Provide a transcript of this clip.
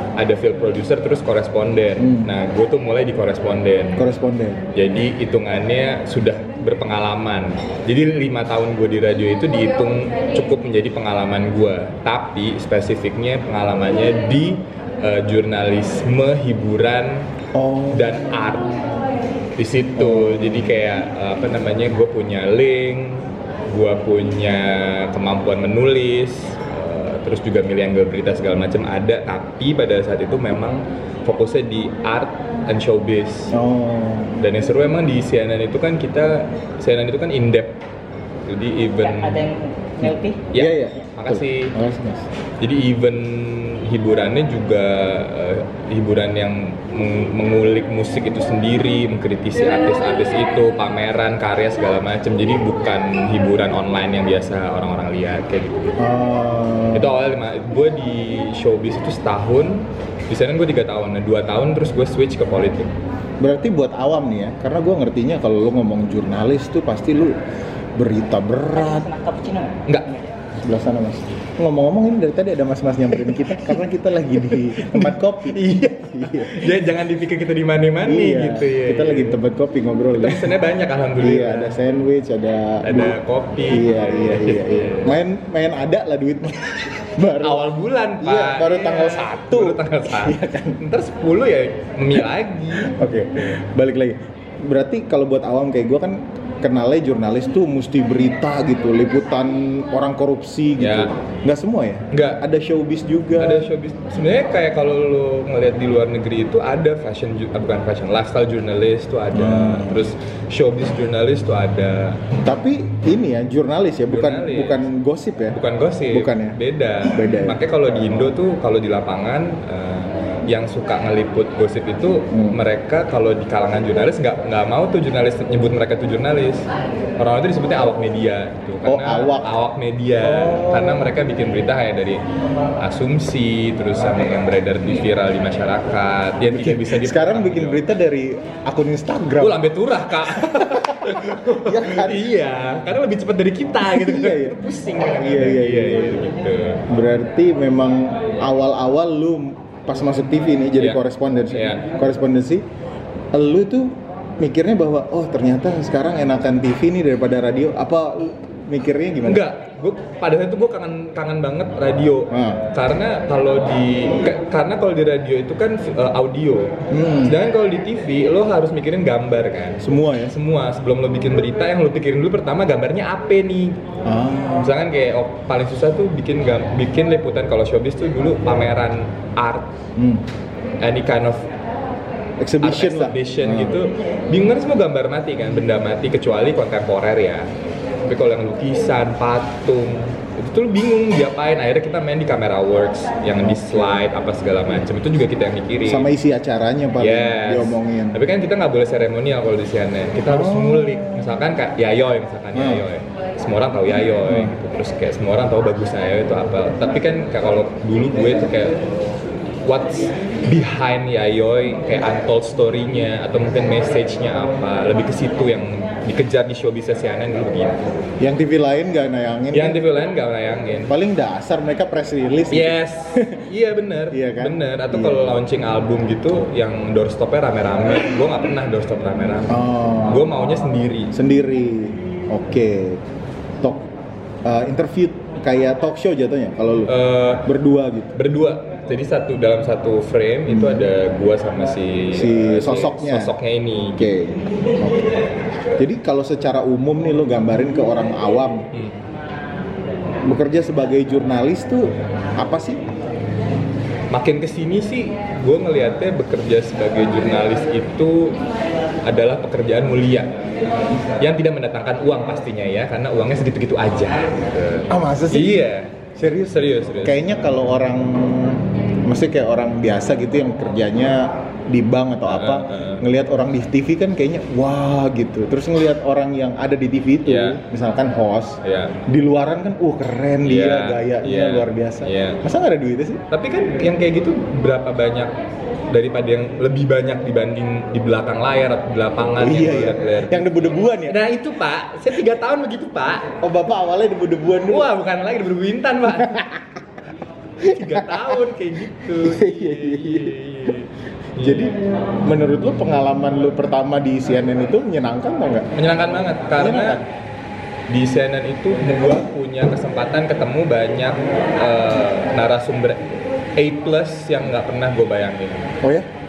ada field producer terus koresponden. Hmm. Nah, gue tuh mulai di koresponden. koresponden? Jadi hitungannya sudah berpengalaman. Jadi lima tahun gue di radio itu dihitung cukup menjadi pengalaman gue. Tapi spesifiknya pengalamannya di eh, jurnalisme hiburan Oh. dan art di situ. Jadi kayak eh, apa namanya? Gue punya link, gue punya kemampuan menulis, eh, terus juga milih angle berita segala macam ada. Tapi pada saat itu memang fokusnya di art and showbiz Oh. dan yang seru emang di CNN itu kan kita CNN itu kan in depth jadi even Ya, ada yang LP? ya, Iya, iya. makasih Betul. Makasih, Mas. jadi even hiburannya juga eh, hiburan yang meng- mengulik musik itu sendiri mengkritisi artis-artis itu pameran karya segala macam jadi bukan hiburan online yang biasa orang-orang lihat kayak gitu Oh. itu awalnya lima gue di showbiz itu setahun di CNN gue tiga tahun nah dua tahun terus gue switch ke politik Berarti buat awam nih ya, karena gue ngertinya kalau lu ngomong jurnalis tuh pasti lu berita berat. Sama cappuccino? enggak Sebelah sana mas. Ngomong-ngomong ini dari tadi ada mas-mas nyamperin kita karena kita lagi di tempat kopi. iya. ya jangan dipikir kita di mana-mana gitu ya. Kita lagi di tempat kopi ngobrol ya. Pesannya banyak alhamdulillah. Iya, ada sandwich, ada Ada kopi. Iya, iya, iya, iya. Main main ada lah duitnya. Baru Awal bulan, Pak. Iya, baru tanggal satu. Iya, kan? Baru tanggal 1. Ntar 10 ya memi lagi. Oke, balik lagi. Berarti kalau buat awam kayak gue kan kenalnya jurnalis tuh mesti berita gitu, liputan orang korupsi gitu. Ya. Nggak semua ya? Nggak. Ada showbiz juga. Ada showbiz. Sebenarnya kayak kalau lu ngelihat di luar negeri itu ada fashion ju- ah, bukan fashion, lifestyle jurnalis tuh ada. Hmm. Terus showbiz jurnalis tuh ada. Tapi ini ya jurnalis ya, bukan Jurnalis. bukan gosip ya. Bukan gosip. Bukan ya? Beda. Beda ya? Makanya kalau di Indo tuh kalau di lapangan eh, yang suka ngeliput gosip itu Hmm. mereka kalau di kalangan jurnalis nggak nggak mau tuh jurnalis nyebut mereka tuh jurnalis orang itu disebutnya awak media gitu Oh, awak. media Oh. karena mereka bikin berita kayak dari asumsi terus sama yang beredar di viral di masyarakat yang tidak bisa dipertanggungjawabkan. Sekarang Iya. bikin berita dari akun Instagram. Gue lambe turah kak. Iya kan? iya, karena lebih cepat dari kita gitu. Iya, iya. Pusing Iya, iya, iya, iya. gitu. Berarti memang awal-awal lu pas masuk TV nih jadi Iya. koresponden, Iya. korespondensi, lu tuh mikirnya bahwa oh ternyata sekarang enakan TV nih daripada radio. Apa lu mikirnya gimana? Enggak, gue pada saat itu gue kangen kangen banget radio. Hmm. Karena kalau di ka- karena kalau di radio itu kan eh, audio. Hmm. Sedangkan kalau di TV lo harus mikirin gambar kan. Semua ya. Semua sebelum lo bikin berita yang lo pikirin dulu pertama gambarnya apa nih? Ah. Misalkan kayak oh, paling susah tuh bikin gam- bikin liputan kalau showbiz tuh dulu pameran art Hmm. any kind of art Exhibition, lah. exhibition Ah. gitu bingung kan semua gambar mati kan benda mati kecuali kontemporer ya tapi kalau yang lukisan patung itu tuh lu bingung diapain akhirnya kita main di camera works yang di slide apa segala macam itu juga kita yang mikirin Sama isi acaranya paling Yes. diomongin. Tapi kan kita nggak boleh seremonial kalau di CNN. Kita harus Oh. ngulik. Misalkan kayak Yayoi, misalkan Hmm. Yayoi. Semua orang tahu Yayoi. Hmm. gitu. Terus kayak semua orang tahu bagusnya Yayoi itu apa. Tapi kan kayak kalau dulu gue tuh kayak what's behind Yayoi, kayak untold story-nya atau mungkin message-nya apa. Lebih ke situ yang dikejar di showbiz CNN dulu begitu. Yang TV lain nggak nayangin. kan? Yang TV lain nggak nayangin. paling dasar mereka press release. gitu. Yes, iya bener, Iya kan? bener. Iya. Atau kalau launching album gitu, yang doorstopnya rame-rame, gue nggak pernah doorstop rame-rame. Oh. Gue maunya sendiri. sendiri. Oke. Talk eh, interview kayak talk show jatuhnya kalau lu Eh, berdua gitu. berdua, jadi satu dalam satu frame itu ada gue sama Hmm. si Si sosoknya. sosoknya ini. Oke. Oke. Jadi kalau secara umum nih lu gambarin ke orang awam Hmm. bekerja sebagai jurnalis tuh apa sih? Makin kesini sih, gue ngelihatnya bekerja sebagai jurnalis itu adalah pekerjaan mulia yang tidak mendatangkan uang pastinya ya, karena uangnya segitu-gitu aja. Ah masa Iya, Serius? serius, serius. Kayaknya kalau orang mesti kayak orang biasa gitu yang kerjanya di bank atau apa Eh, eh. ngelihat orang di TV kan kayaknya wah gitu. Terus ngelihat orang yang ada di TV itu Iya. misalkan host Iya. di luaran kan uh keren dia Iya, gayanya iya, luar biasa iya. masa nggak ada duitnya sih Tapi kan yang kayak gitu berapa banyak daripada yang lebih banyak dibanding di belakang layar atau di lapangan iya yang gue ya lihat-lihat. yang debu-debuan ya Nah itu pak, saya tiga tahun begitu pak. oh bapak awalnya debu-debuan dulu Wah bukan lagi berbuintan pak. tiga tahun kayak gitu. Iya, iya, iya. jadi menurut lu pengalaman lu pertama di CNN itu menyenangkan atau nggak menyenangkan banget karena Menyenangkan. di CNN itu gua punya kesempatan ketemu banyak eh, narasumber A plus yang nggak pernah gue bayangin. oh ya